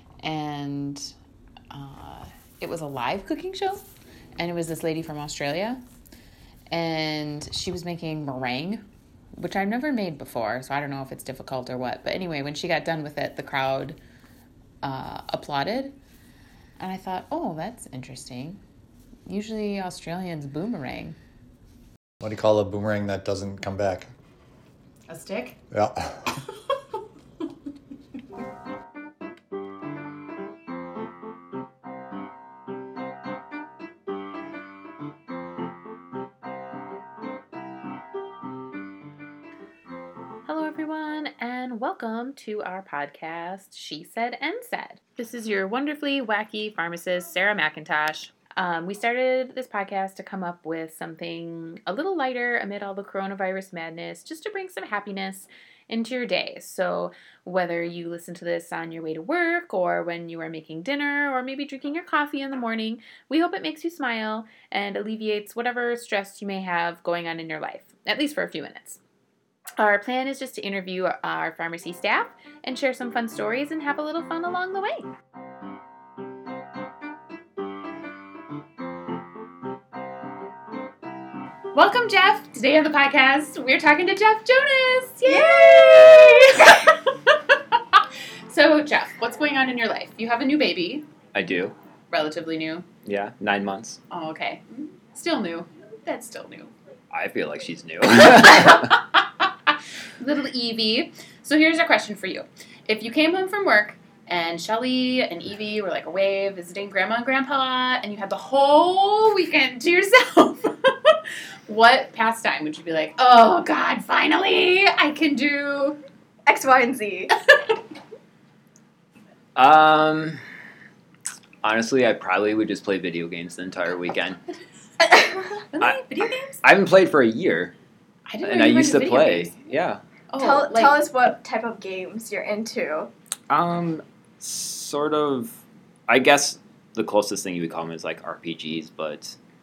and uh, it was a live cooking show, and it was this lady from Australia, and she was making meringue, which I've never made before, so I don't know if it's difficult or what. But anyway, when she got done with it, the crowd uh, applauded, and I thought, oh, that's interesting. Usually Australians boomerang. What do you call a boomerang that doesn't come back? A stick? Yeah. Hello, everyone, and welcome to our podcast, She Said and Said. This is your wonderfully wacky pharmacist, Sarah McIntosh. Um, we started this podcast to come up with something a little lighter amid all the coronavirus madness, just to bring some happiness into your day. So, whether you listen to this on your way to work, or when you are making dinner, or maybe drinking your coffee in the morning, we hope it makes you smile and alleviates whatever stress you may have going on in your life, at least for a few minutes. Our plan is just to interview our pharmacy staff and share some fun stories and have a little fun along the way. Welcome, Jeff. Today on the podcast, we're talking to Jeff Jonas. Yay! so, Jeff, what's going on in your life? You have a new baby, I do. relatively new. Yeah, nine months. Oh, okay. Still new. That's still new. I feel like she's new. Little Evie. So here's our question for you. If you came home from work and Shelly and Evie were like away visiting grandma and grandpa and you had the whole weekend to yourself, what pastime would you be like, oh God, finally I can do X, Y, and Z. um, honestly, I probably would just play video games the entire weekend. Oh, I- video games? I haven't played for a year, I didn't and know I you were used into to video play. games. Yeah. Oh, tell, like, tell us what type of games you're into. Um, sort of. I guess the closest thing you would call them is like RPGs, but